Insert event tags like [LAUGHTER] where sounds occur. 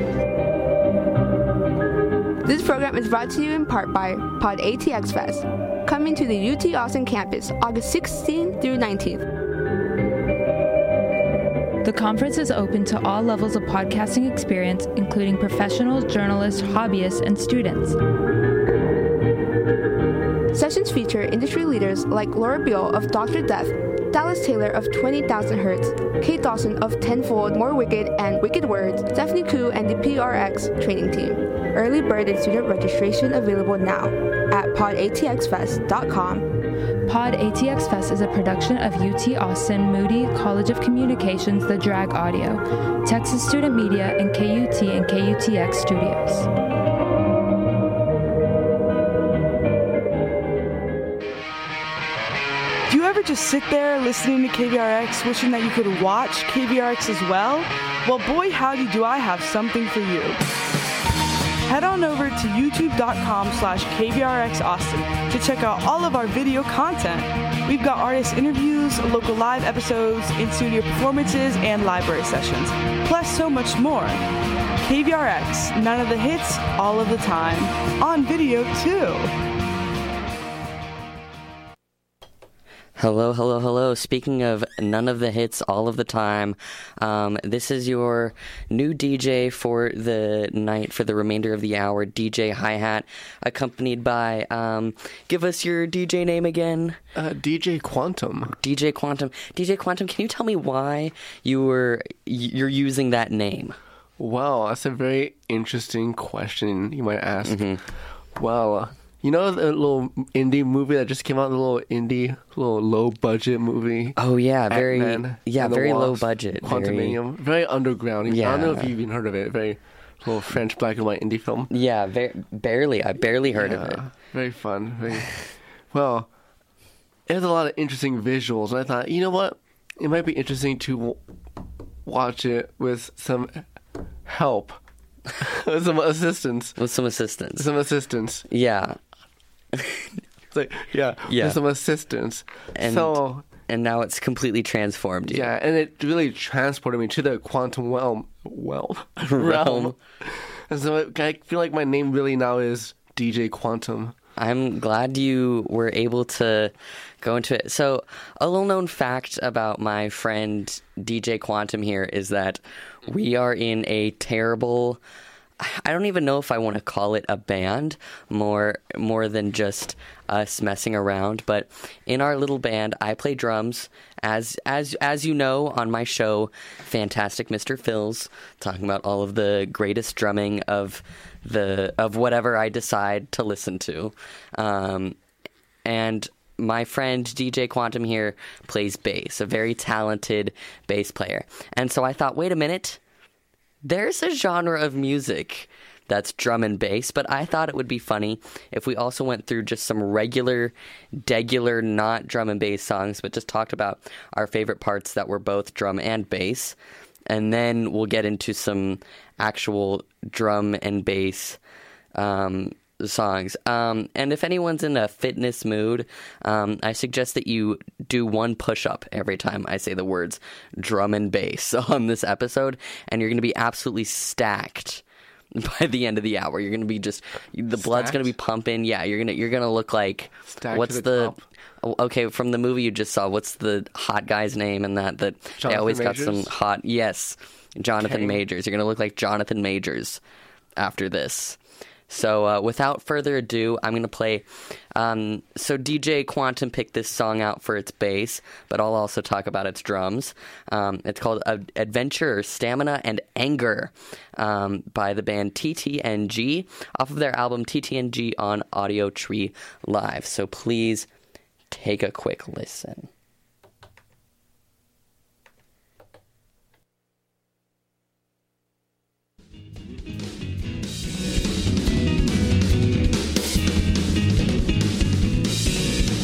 This program is brought to you in part by Pod ATX Fest, coming to the UT Austin campus August 16th through 19th. The conference is open to all levels of podcasting experience, including professionals, journalists, hobbyists, and students. Sessions feature industry leaders like Laura Beil of Dr. Death, Dallas Taylor of 20,000 Hertz, Kate Dawson of Tenfold, More Wicked, and Wicked Words, Stephanie Koo, and the PRX training team. Early bird and student registration available now at podatxfest.com. Pod ATX Fest is a production of UT Austin, Moody, College of Communications, The Drag Audio, Texas Student Media, and KUT and KUTX Studios. Do you ever just sit there listening to KVRX wishing that you could watch KVRX as well? Well, boy, howdy, do I have something for you. Head on over to youtube.com slash KVRX Austin to check out all of our video content. We've got artist interviews, local live episodes, in-studio performances, and library sessions, plus so much more. KVRX, none of the hits, all of the time. On video, too. Hello, hello, hello. Speaking of none of the hits all of the time, um, this is your new DJ for the night, for the remainder of the hour, DJ Hi Hat, accompanied by, um, give us your DJ name again. Uh, DJ Quantum. DJ Quantum. DJ Quantum, can you tell me why you were, you're using that name? Well, that's a very interesting question you might ask. Well, you know the little indie movie that just came out, the little indie, little low budget movie? Oh, yeah, very, Ant-Man yeah, very low Wasp, budget. very- Quantumanium. Very, underground. I don't know if you've even heard of it. Very little French black and white indie film. Yeah, very, barely. I barely heard of it. Very fun. Very [LAUGHS] well. It has a lot of interesting visuals, and I thought, you know what, it might be interesting to w- watch it with some help, [LAUGHS] with some assistance, With some assistance. some assistance. Yeah. [LAUGHS] It's like, yeah, Yeah. with some assistance. And so and now it's completely transformed you. yeah, and it really transported me to the quantum realm, realm, [LAUGHS] Realm. And so I feel like my name really now is DJ Quantum. I'm glad you were able to go into it. So, a little known fact about my friend DJ Quantum here is that we are in a terrible I don't even know if I want to call it a band more more than just us messing around, but in our little band I play drums as as as you know on my show Fantastic Mr. Phil's talking about all of the greatest drumming of the of whatever I decide to listen to. Um, and my friend DJ Quantum here plays bass, a very talented bass player. And so I thought, wait a minute, there's a genre of music that's drum and bass, but I thought it would be funny if we also went through just some regular, degular, not drum and bass songs, but just talked about our favorite parts that were both drum and bass. And then we'll get into some actual drum and bass um, songs. Um, and if anyone's in a fitness mood, um, I suggest that you do one push up every time I say the words drum and bass [LAUGHS] on this episode, and you're going to be absolutely stacked. [LAUGHS] By the end of the hour, you're gonna be just the blood's gonna be pumping. Yeah, you're gonna you're gonna look like Stacked to what's the the, oh, okay from the movie you just saw? What's the hot guy's name and that that they Jonathan always got some hot yes, Jonathan. Majors. You're gonna look like Jonathan Majors after this. So uh, without further ado, I'm gonna play. Um, so DJ Quantum picked this song out for its bass, but I'll also talk about its drums. Um, it's called Ad- Adventure, Stamina, and Anger um, by the band TTNG off of their album TTNG on Audiotree Live. So please take a quick listen.